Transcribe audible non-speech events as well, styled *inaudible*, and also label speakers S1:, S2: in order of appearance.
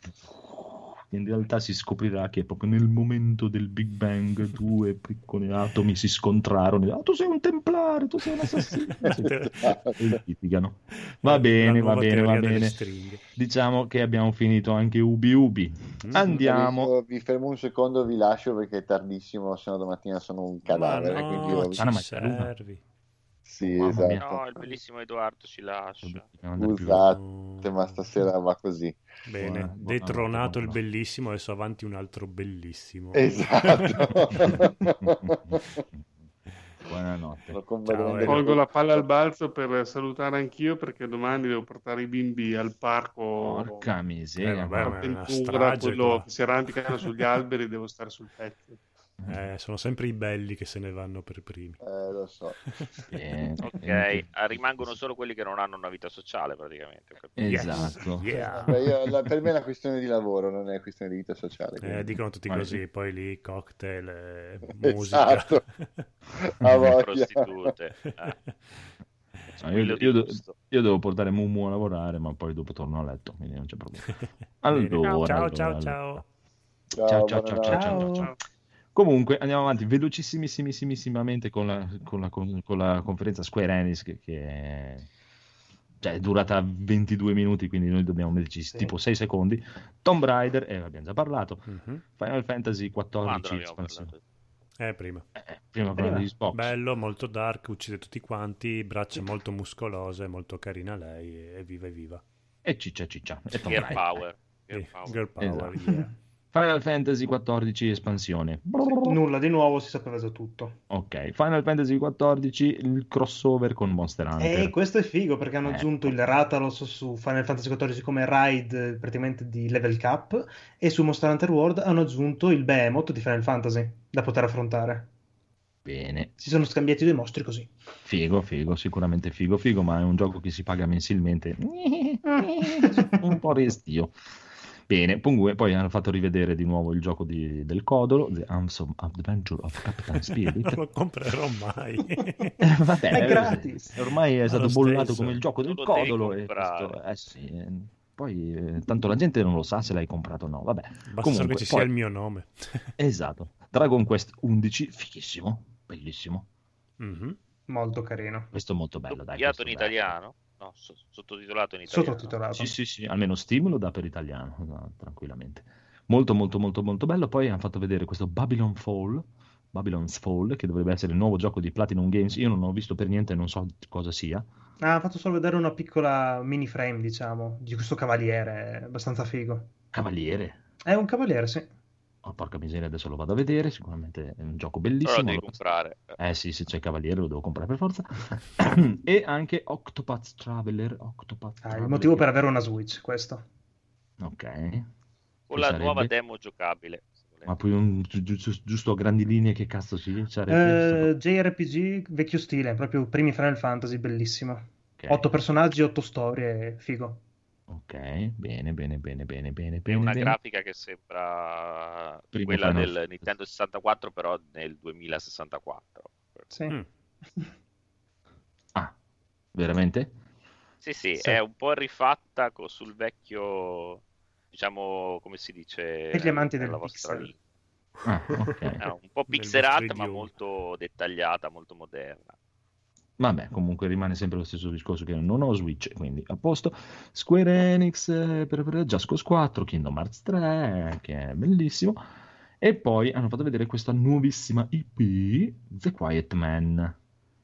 S1: In realtà si scoprirà che proprio nel momento del Big Bang due piccoli atomi si scontrarono. Ah, tu sei un templare, tu sei un assassino. *laughs* e litigano. Va bene, va bene, va bene. Diciamo che abbiamo finito anche Ubi Ubi.
S2: Mm.
S1: Andiamo.
S3: Vi, fermo un secondo, vi lascio perché è tardissimo, se no domattina sono un cadavere.
S2: Ma
S3: quindi
S2: no,
S3: io-
S2: ci
S1: Ah, no,
S2: servi.
S3: Sì,
S1: Mamma mia.
S3: esatto.
S4: No, il bellissimo Edoardo ci lascia.
S3: Scusate, ma stasera va così.
S2: Bene,
S1: Buona-
S2: detronato il
S1: buona-
S2: bellissimo, adesso avanti un altro bellissimo.
S3: Esatto. *laughs*
S1: Buonanotte.
S2: Ciao.
S5: Colgo la palla al balzo per salutare anch'io perché domani devo portare i bimbi al parco.
S1: Porca miseria.
S2: Eh, vabbè,
S5: quello
S2: qua.
S5: che si arrampicano sugli alberi, devo stare sul pezzo.
S2: Eh, sono sempre i belli che se ne vanno per primi.
S3: Eh, lo so. *laughs*
S1: Eh,
S4: Ok,
S1: eh,
S4: ah, rimangono solo quelli che non hanno una vita sociale praticamente. capito.
S2: Yes.
S1: Esatto.
S2: Yeah.
S3: Beh, io- la- per me è una questione di lavoro, non è questione di vita sociale.
S2: Eh, dicono tutti
S1: Ma
S2: così,
S1: sì.
S2: poi lì cocktail, eh, *laughs* musica.
S3: Esatto. *laughs* A.
S4: Prostitute. eh.
S1: No, io, io io devo portare Mumu a lavorare, ma poi dopo torno a letto, quindi non c'è problema. Allora,
S2: ciao,
S1: allora,
S2: ciao,
S1: allora.
S2: ciao.
S3: Ciao,
S1: Ciao, ciao, ciao, ciao, ciao,
S6: Ciao.
S1: Comunque andiamo avanti velocissimamente con la, con la, con- con la conferenza Square Enix che, che è, cioè, è durata 22 minuti, quindi noi dobbiamo metterci
S6: Sì.
S1: tipo 6 secondi. Tomb Raider, eh, abbiamo già parlato.
S2: Mhm.
S1: Final Fantasy
S4: Quando ne
S1: XIV
S4: abbiamo
S1: espansione.
S4: parlato?
S2: Eh, prima.
S1: Eh, prima quella
S6: Prima.
S1: di Xbox.
S2: Bello, molto dark, uccide tutti quanti, braccia molto muscolose, molto carina lei, e viva e viva.
S1: E ciccia ciccia. E Tomb Raider.
S4: Power.
S2: Eh,
S4: Power.
S2: Girl power,
S1: Esatto.
S2: yeah.
S1: Final Fantasy XIV espansione.
S6: Nulla di nuovo, si sapeva già tutto.
S1: Ok, Final Fantasy XIV, il crossover con Monster Hunter.
S6: E questo è figo perché hanno
S1: Eh.
S6: aggiunto il Ratalos su Final Fantasy XIV come ride eh, praticamente di level cap e su Monster Hunter World hanno aggiunto il Behemoth di Final Fantasy da poter affrontare.
S1: Bene,
S6: Si sono scambiati due mostri così.
S1: figo, figo, sicuramente figo, figo, ma è un gioco che si paga mensilmente. *laughs* un po' restio. Bene, comunque poi hanno fatto rivedere di nuovo il gioco di- del Codolo, The Awesome Adventure of Captain *laughs*
S2: Non
S1: Spirit.
S2: lo comprerò mai. *laughs*
S1: Vabbè,
S6: È
S1: eh,
S6: gratis.
S1: Ormai è
S2: Ma
S1: stato bollato
S2: stesso.
S1: come il gioco del Codolo. E questo- eh sì, eh, poi eh, tanto la gente non lo sa se l'hai comprato o no. Vabbè,
S2: Basta
S1: Comunque,
S2: che ci sia
S1: poi-
S2: il mio nome. *laughs*
S1: esatto. Dragon Quest 11, fighissimo, bellissimo.
S2: Mhm.
S6: Molto carino.
S1: Questo è molto bello, dai.
S4: Doppiato in
S1: dai.
S4: italiano? No, so- sottotitolato in italiano.
S6: Sottotitolato.
S1: Sì, sì, sì, almeno Steam lo dà per italiano, no, tranquillamente. Molto, molto, molto, molto bello. Poi hanno fatto vedere questo Babylon Fall, Babylon's Fall, che dovrebbe essere il nuovo gioco di Platinum Games. Io non ho visto per niente, non so cosa sia.
S6: Ah, ha fatto solo vedere una piccola mini frame, diciamo, di questo cavaliere, abbastanza figo.
S1: Cavaliere.
S6: È un cavaliere, sì.
S1: Oh, porca miseria, adesso lo vado a vedere. Sicuramente è un gioco
S4: Però lo
S1: bellissimo.
S4: devi comprare.
S1: Eh sì, se c'è Cavaliere lo devo comprare per forza. *coughs* e anche Octopath Traveler. Octopath
S6: Ah, il
S1: Traveler,
S6: motivo per avere una Switch, questo.
S1: Ok.
S4: Con la
S1: sarebbe?
S4: nuova demo giocabile.
S1: Ma poi un, gi- gi- giusto a grandi linee che cazzo si sarebbe?
S6: Eh, JRPG vecchio stile, proprio primi Final Fantasy, bellissimo.
S1: Ok.
S6: Otto personaggi, otto storie, figo.
S1: Ok, bene, bene, bene, bene, bene,
S4: È una
S1: bene.
S4: grafica che sembra
S1: Primo
S4: quella del
S1: Fantasy.
S4: Nintendo 64, però nel 2064.
S6: Sì.
S2: Mm.
S1: Ah, veramente?
S4: Sì, sì,
S6: Sì.
S4: è un po' rifatta co- sul vecchio, diciamo, come si dice
S6: Per gli amanti
S4: nella
S6: del
S4: vostra lingua.
S1: Ah, ok. *laughs*
S4: È un po' pixelata, ma molto dettagliata, molto moderna.
S1: Vabbè, comunque rimane sempre lo stesso discorso che non ho Switch, quindi a posto. Square Enix eh, per, per Just Cause 4, Kingdom Hearts 3, che è bellissimo. E poi hanno fatto vedere questa nuovissima IP, The Quiet Man,